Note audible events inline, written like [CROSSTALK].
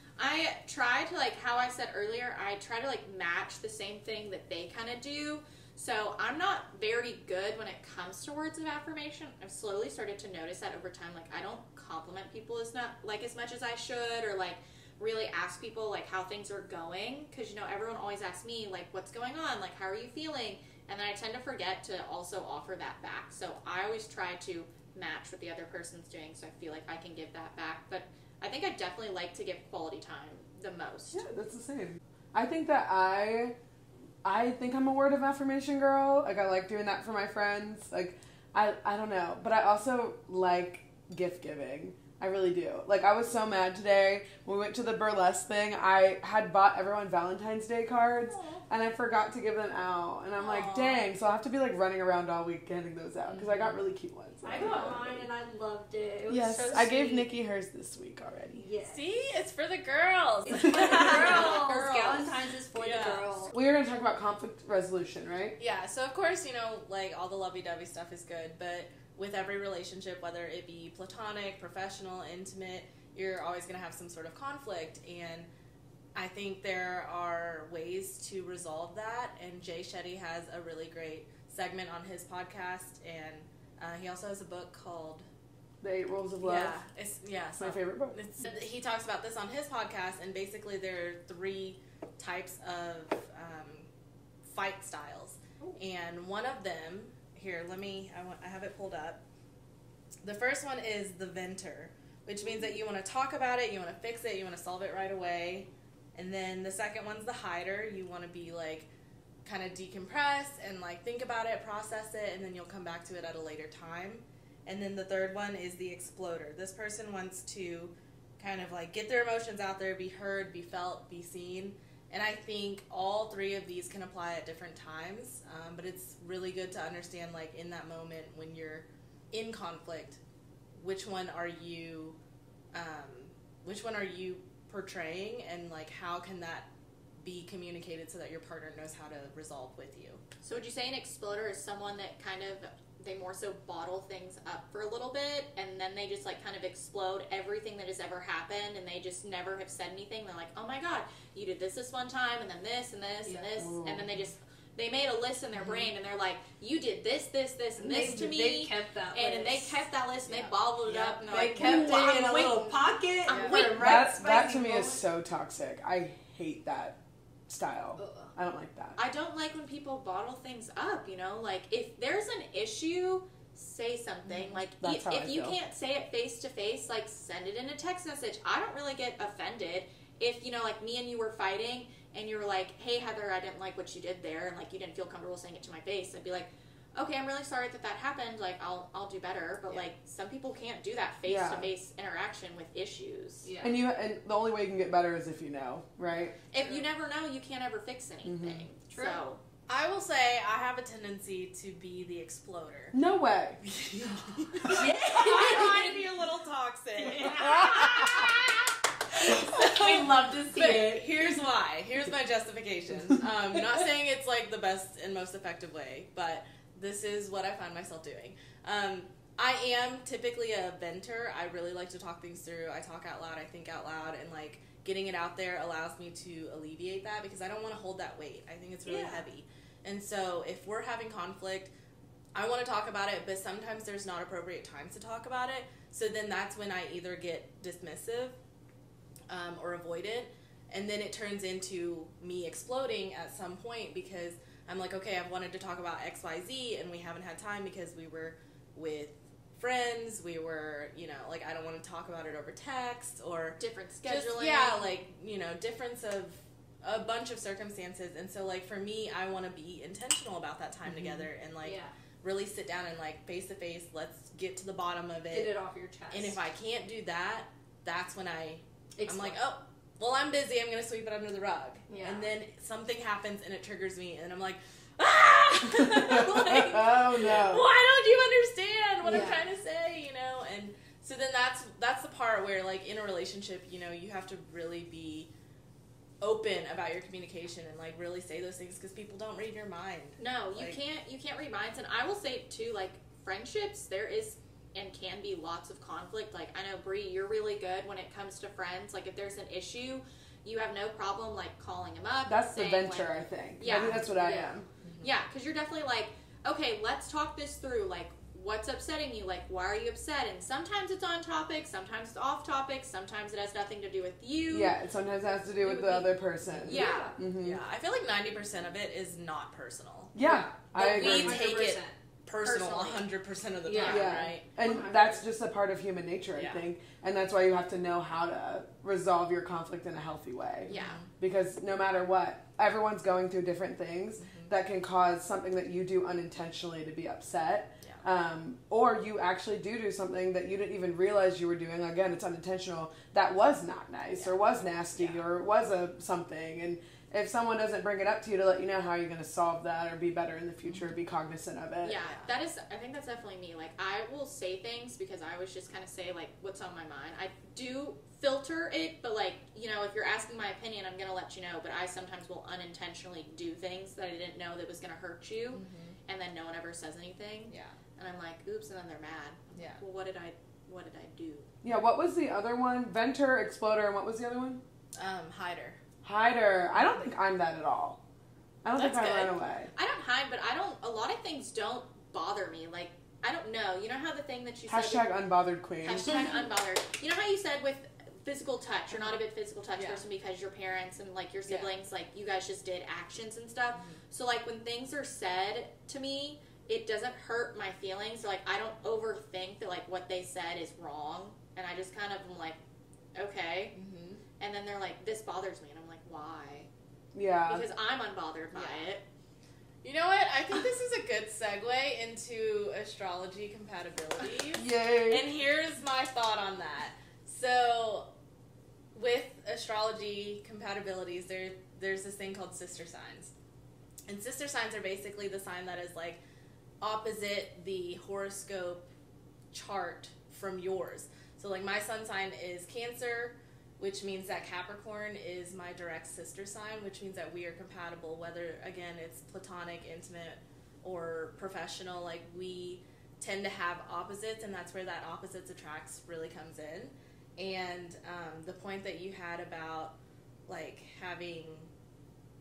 I try to like how I said earlier. I try to like match the same thing that they kind of do. So I'm not very good when it comes to words of affirmation. I've slowly started to notice that over time. Like I don't compliment people as not like as much as I should, or like really ask people like how things are going because you know everyone always asks me like what's going on, like how are you feeling, and then I tend to forget to also offer that back. So I always try to match what the other person's doing, so I feel like I can give that back. But I think I definitely like to give quality time the most. Yeah, that's the same. I think that I I think I'm a word of affirmation girl. Like I like doing that for my friends. Like I I don't know, but I also like gift giving. I really do. Like I was so mad today. When we went to the burlesque thing. I had bought everyone Valentine's Day cards, and I forgot to give them out. And I'm like, Aw. dang. So I'll have to be like running around all week handing those out because I got mm-hmm. really cute ones. I got mine and I loved it. It was Yes, so I gave. Nikki hers this week already. Yeah. See, it's for the girls. It's for the [LAUGHS] girls. Girls. Valentine's is for Yeah. the girls. We are going to talk about conflict resolution, right? Yeah, so of course, you know, like all the lovey dovey stuff is good, but with every relationship, whether it be platonic, professional, intimate, you're always going to have some sort of conflict. And I think there are ways to resolve that. And Jay Shetty has a really great segment on his podcast. And uh, he also has a book called The Eight Rules of Love. Yeah, it's, yeah, It's my favorite book. it's, he talks about this on his podcast, and basically there are three types of um, fight styles, and one of them here. Let me. I, want, I have it pulled up. The first one is the venter, which means that you want to talk about it, you want to fix it, you want to solve it right away, and then the second one's the hider. You want to be like kind of decompress and like think about it, process it, and then you'll come back to it at a later time. And then the third one is the exploder. This person wants to kind of like get their emotions out there, be heard, be felt, be seen. And I think all three of these can apply at different times, um, but it's really good to understand, like, in that moment when you're in conflict, which one are you, um, which one are you portraying, and like, how can that be communicated so that your partner knows how to resolve with you? So would you say an exploder is someone that kind of they more so bottle things up for a little bit and then they just like kind of explode everything that has ever happened and they just never have said anything. They're like, Oh my god, you did this this one time and then this and this Yeah. and this Ooh. and then they just they made a list in their brain and they're like, You did this, this, this, and this they, to me They kept that and, and they kept that list and Yeah. they bottled it Yeah. up and they're They like, kept "Ooh, I'm it in a waiting." little pocket. I'm waiting. right That, that to spicy me is so toxic. I hate that style. Ugh. I don't like that. I don't like when people bottle things up, you know? Like, if there's an issue, say something. Like, Mm-hmm. That's if, how I if you feel. can't say it face to face, like, send it in a text message. I don't really get offended if, you know, like, me and you were fighting and you were like, hey, Heather, I didn't like what you did there, and, like, you didn't feel comfortable saying it to my face. I'd be like, okay, I'm really sorry that that happened. Like, I'll, I'll do better. But, Yeah. like, some people can't do that face to face interaction with issues. Yeah. And you and the only way you can get better is if you know, right? If True. you never know, you can't ever fix anything. Mm-hmm. True. So, I will say I have a tendency to be the exploder. No way. [LAUGHS] [LAUGHS] I might be a little toxic. [LAUGHS] [LAUGHS] we love to see But it. here's why. Here's my justification. [LAUGHS] Um, not saying it's like the best and most effective way, but this is what I find myself doing. Um, I am typically a venter. I really like to talk things through. I talk out loud. I think out loud, and like getting it out there allows me to alleviate that because I don't want to hold that weight. I think it's really Yeah. heavy. And so if we're having conflict, I want to talk about it, but sometimes there's not appropriate times to talk about it. So then that's when I either get dismissive um, or avoid it. And then it turns into me exploding at some point because I'm like, okay, I've wanted to talk about XYZ and we haven't had time because we were with friends. We were, you know, like, I don't want to talk about it over text or different just, scheduling. yeah, like, you know, difference of a bunch of circumstances. And so, like, for me, I want to be intentional about that time together and, like, yeah. really sit down and, like, face to face, let's get to the bottom of it. Get it off your chest. and if I can't do that, that's when I I'm like, oh, well, I'm busy. I'm gonna sweep it under the rug. Yeah. And then something happens and it triggers me, and I'm like, ah! [LAUGHS] like, oh no. why don't you understand what I'm trying to say? You know, and so then that's that's the part where, like, in a relationship, you know, you have to really be open about your communication and like really say those things because people don't read your mind. No, you can't. You can't read minds. And I will say too, like friendships, there is and can be lots of conflict. Like I know Bree, you're really good when it comes to friends. Like if there's an issue, you have no problem like calling them up. That's the venter, like- I think. Yeah. I think that's what I Yeah. am. yeah, because you're definitely like, okay, let's talk this through. Like, what's upsetting you? Like, why are you upset? And sometimes it's on topic, sometimes it's off topic, sometimes it has nothing to do with you. Yeah, it sometimes has to do with the other person. Yeah. hmm Yeah, I feel like 90% of it is not personal. Yeah, I But agree. we take it 100%. Personal Personally. 100% of the time, Yeah. right? And 100. that's just a part of human nature, I Yeah. think. And that's why you have to know how to resolve your conflict in a healthy way. Yeah. Because no matter what, everyone's going through different things Mm-hmm. that can cause something that you do unintentionally to be upset. Yeah. Um, or you actually do do something that you didn't even realize you were doing. Again, it's unintentional. That was not nice, or was nasty, Yeah. or was a something. And if someone doesn't bring it up to you to let you know how you're going to solve that or be better in the future, be cognizant of it. Yeah, that is. I think that's definitely me. Like, I will say things because I always just kind of say like what's on my mind. I do filter it, but like you know, if you're asking my opinion, I'm gonna let you know. But I sometimes will unintentionally do things that I didn't know that was gonna hurt you, and then no one ever says anything, Yeah. and I'm like, oops, and then they're mad. Yeah. Well, what did I? What did I do? Yeah, what was the other one? Venter, Exploder, and what was the other one? Um, hider. Hider. I don't think I'm that at all. I don't think I good. run away. I don't hide, but I don't. A lot of things don't bother me. Like I don't know. You know how the thing that you said. Hashtag unbothered queen. Hashtag [LAUGHS] unbothered. You know how you said with physical touch, you're not a big physical touch Yeah. person because your parents and like your Yeah. siblings, like you guys just did actions and stuff. Mm-hmm. So like when things are said to me, it doesn't hurt my feelings. So like I don't overthink that like what they said is wrong, and I just kind of am like, okay. Mm-hmm. And then they're like, this bothers me, and why? Yeah. Because I'm unbothered by Yeah. it. You know what? I think this is a good segue into astrology compatibility. [LAUGHS] Yay. And here's my thought on that. So, with astrology compatibilities, there there's this thing called sister signs, and sister signs are basically the sign that is like opposite the horoscope chart from yours. So, like my sun sign is Cancer, which means that Capricorn is my direct sister sign, which means that we are compatible. Whether again it's platonic, intimate, or professional, like we tend to have opposites, and that's where that opposites attracts really comes in. And um, the point that you had about like having